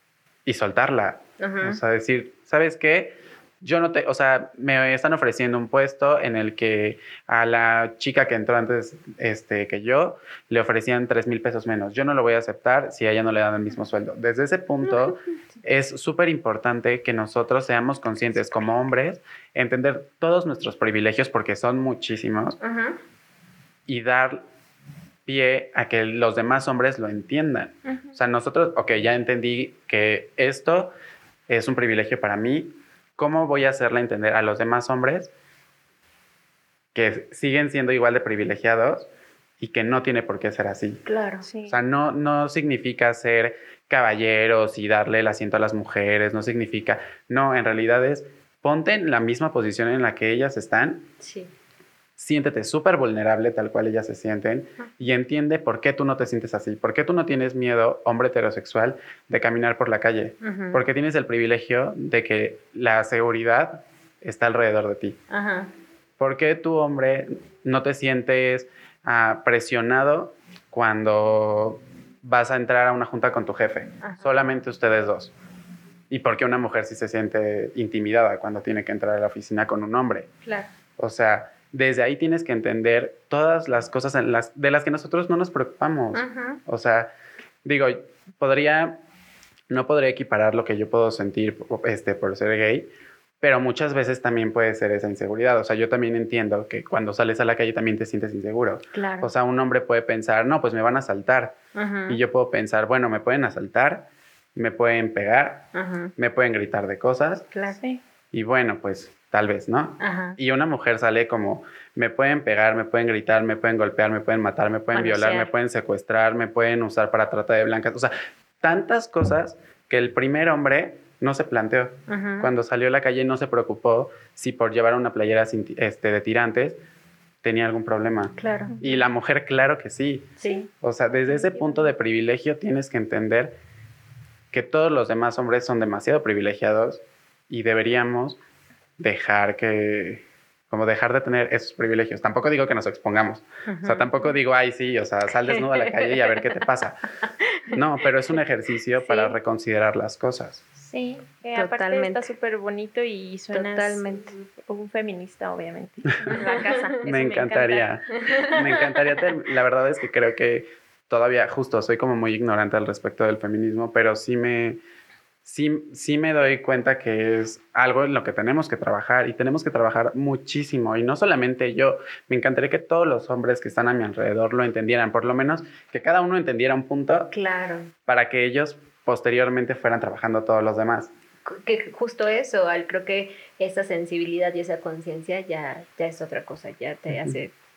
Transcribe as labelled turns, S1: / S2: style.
S1: y soltarla.
S2: Ajá.
S1: O sea, decir, ¿sabes qué? Yo no te, o sea, me están ofreciendo un puesto en el que a la chica que entró antes este, que yo le ofrecían 3 mil pesos menos. Yo no lo voy a aceptar si a ella no le dan el mismo sueldo. Desde ese punto es súper importante que nosotros seamos conscientes como hombres, entender todos nuestros privilegios porque son muchísimos
S2: Ajá.
S1: y dar pie a que los demás hombres lo entiendan. O sea, nosotros, ok, ya entendí que esto es un privilegio para mí. ¿Cómo voy a hacerle entender a los demás hombres que siguen siendo igual de privilegiados y que no tiene por qué ser así?
S2: Claro.
S3: Sí.
S1: O sea, no, no significa ser caballeros y darle el asiento a las mujeres, no significa, no, en realidad es ponte en la misma posición en la que ellas están
S2: Sí.
S1: Siéntete súper vulnerable tal cual ellas se sienten y entiende por qué tú no te sientes así, por qué tú no tienes miedo, hombre heterosexual, de caminar por la calle,
S2: Ujú.
S1: porque tienes el privilegio de que la seguridad está alrededor de ti. ¿Por qué tú, hombre, no te sientes ah, presionado cuando vas a entrar a una junta con tu jefe? Solamente ustedes dos. ¿Y por qué una mujer sí se siente intimidada cuando tiene que entrar a la oficina con un hombre?
S2: Claro.
S1: O sea, desde ahí tienes que entender todas las cosas en las, de las que nosotros no nos preocupamos.
S2: Ajá.
S1: O sea, digo, podría, no podría equiparar lo que yo puedo sentir este, por ser gay, pero muchas veces también puede ser esa inseguridad. O sea, yo también entiendo que cuando sales a la calle también te sientes inseguro.
S2: Claro.
S1: O sea, un hombre puede pensar, no, pues me van a asaltar.
S2: Ajá.
S1: Y yo puedo pensar, bueno, me pueden asaltar, me pueden pegar,
S2: Ajá.
S1: me pueden gritar de cosas.
S2: Claro.
S1: Y bueno, pues tal vez, ¿no?
S2: Ajá.
S1: Y una mujer sale como, me pueden pegar, me pueden gritar, me pueden golpear, me pueden matar, me pueden violar, me pueden secuestrar, me pueden usar para trata de blancas. O sea, tantas cosas que el primer hombre no se planteó.
S2: Ajá.
S1: Cuando salió a la calle no se preocupó si por llevar una playera sin este, de tirantes tenía algún problema.
S2: Claro.
S1: Y la mujer, claro que sí.
S2: Sí.
S1: O sea, desde ese punto de privilegio tienes que entender que todos los demás hombres son demasiado privilegiados y deberíamos dejar que, como dejar de tener esos privilegios. Tampoco digo que nos expongamos. O sea, tampoco digo, ay, sí, o sea, sal desnudo a la calle y a ver qué te pasa. No, pero es un ejercicio para
S2: Sí.
S1: reconsiderar las cosas.
S3: Sí, que aparte
S2: Totalmente.
S3: está súper bonito y suenas
S2: Totalmente.
S3: un feminista, obviamente.
S2: En la casa. Eso
S1: me encantaría. Me encantaría. La verdad es que creo que todavía, justo, soy como muy ignorante al respecto del feminismo, pero sí me, sí, sí me doy cuenta que es algo en lo que tenemos que trabajar y tenemos que trabajar muchísimo. Y no solamente yo, me encantaría que todos los hombres que están a mi alrededor lo entendieran, por lo menos que cada uno entendiera un punto
S2: Claro.
S1: para que ellos posteriormente fueran trabajando todos los demás.
S2: que justo eso, al, creo que esa sensibilidad y esa conciencia ya, ya es otra cosa, ya te
S1: Ujú.
S2: hace,